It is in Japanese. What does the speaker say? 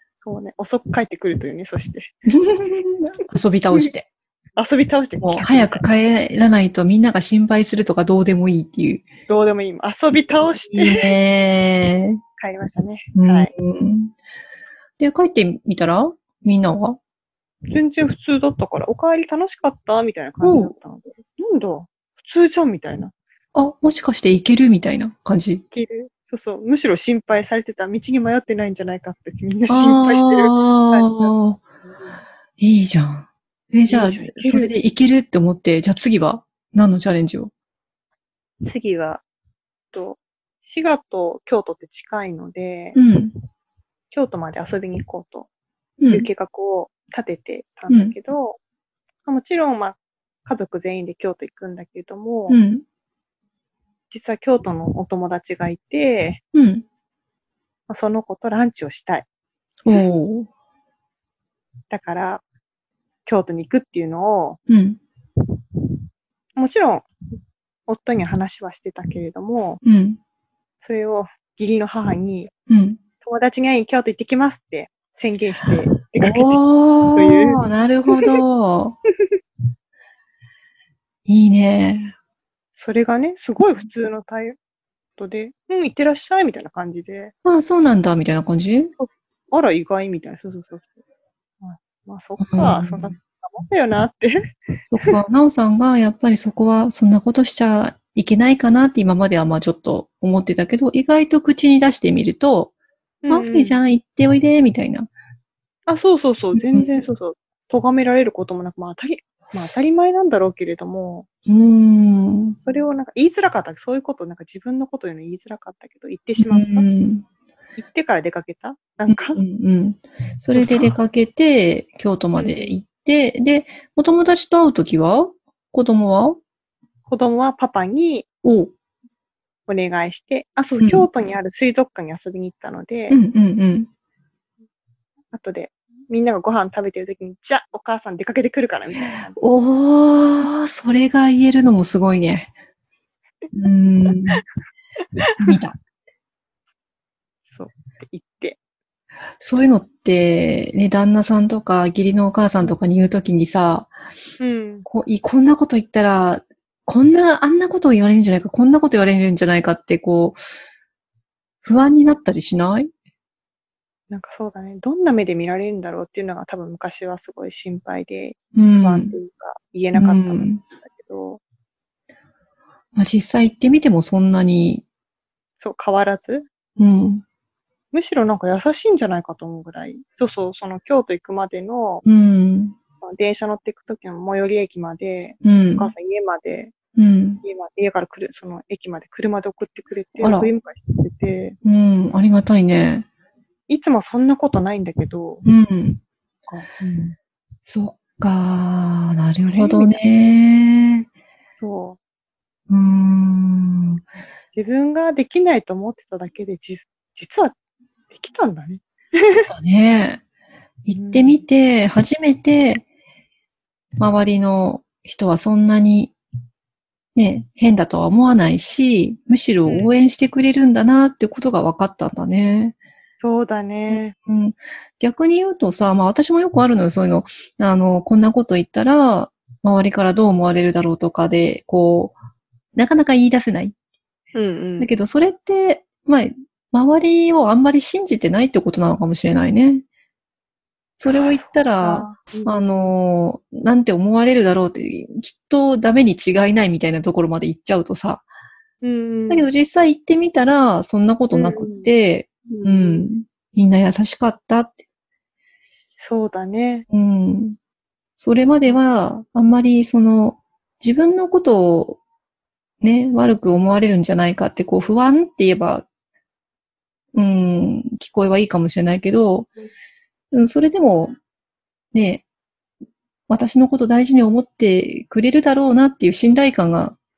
そうね、遅く帰ってくるというね、そして。遊び倒して。遊び倒して、もう早く。帰らないとみんなが心配するとかどうでもいいっていう。どうでもいい。遊び倒しいいてね。帰りましたね。うん はい。で、帰ってみたらみんなは全然普通だったから、お帰り楽しかったみたいな感じだったので、なんだ、普通じゃんみたいな。あ、もしかしていけるみたいな感じ。いけるそうそう、むしろ心配されてた、道に迷ってないんじゃないかってみんな心配してる感じだああ、いいじゃん。え、じゃあ、いいじゃんいけるそれでいけるって思って、じゃあ次は何のチャレンジを次は、と、滋賀と京都って近いので、うん。京都まで遊びに行こうう。というん計画を立ててたんだけど、もちろん、まあ、家族全員で京都行くんだけども、うん。実は京都のお友達がいて、うん。まあその子とランチをしたい。おー。だから、京都に行くっていうのを、うん。もちろん、夫には話はしてたけれども、うん。それを義理の母に、うん。友達に会いに京都行ってきますって宣言して出かけておというー、なるほど。 いいね。それがね、すごい普通の態度で、うん、行ってらっしゃいみたいな感じで、ああ、そうなんだ、みたいな感じあら、意外みたいな、そうそうそうそう。まあ、まあ、そっか、うんそんなもんだよ なって。そっか、なおさんがやっぱりそこはそんなことしちゃいけないかなって今まではまあちょっと思ってたけど、意外と口に出してみると、うんあ、いいじゃん、行っておいで、みたいな。あ、そうそうそう、ん全然そうそう。咎められることもなく、まあ当たり、まあ当たり前なんだろうけれども、うーん。うそれをなんか言いづらかった。そういうこと、なんか自分のこと言うの言いづらかったけど、言ってしまった。ん。うん言ってから出かけたなんか、うんうん。それで出かけて、京都まで行って、で、お友達と会うときは子供は子供はパパにおう。お願いして、あ、そうう、ん京都にある水族館に遊びに行ったので、うんうんうん。後で、みんながご飯食べてる時に、じゃあ、お母さん出かけてくるから、みたいな 感じ。おー、それが言えるのもすごいね。うーん。見た。そう、って言って。そういうのって、ね、旦那さんとか、義理のお母さんとかに言うときにさ、うん。こいこんなこと言ったら、こんな、あんなことを言われるんじゃないか、こんなこと言われるんじゃないかって、こう、不安になったりしないなんかそうだね。どんな目で見られるんだろうっていうのが多分昔はすごい心配で、うん。不安というか、言えなかったうんだんけど、まあ、実際行ってみてもそんなに、そう、変わらず。うん。むしろなんか優しいんじゃないかと思うぐらい。そうそう、その京都行くまでの、うん。そその電車乗っていく時の最寄り駅まで、うんお母さん家まで、うん。家まで、家から来る、その駅まで車で送ってくれて、あら送り迎えしてくれて、うん。ありがたいね。いつもそんなことないんだけど、うん。なんかうんそっかー、なるほどねそう。ー。うーん。自分ができないと思ってただけで、じ実はできたんだね。そうだね。行ってみて、初めて、周りの人はそんなに、ね、変だとは思わないし、むしろ応援してくれるんだなってことが分かったんだね。そうだね。うん、逆に言うとさ、まあ私もよくあるのよ、そういうの。あの、こんなこと言ったら、周りからどう思われるだろうとかで、こう、なかなか言い出せない。うんうだん。けど、それって、まあ、周りをあんまり信じてないってことなのかもしれないね。それを言ったら、あうんあのー、なんて思われるだろうって、きっとダメに違いないみたいなところまで行っちゃうとさ。うんだけど実際行ってみたら、そんなことなくって、うんうん、みんな優しかったって。そうだね。うん。それまでは、あんまりその、自分のことをね、悪く思われるんじゃないかって、こう、不安って言えば、うん、聞こえはいいかもしれないけど、うん、それでも、ね、私のこと大事に思ってくれるだろうなっていう信頼感が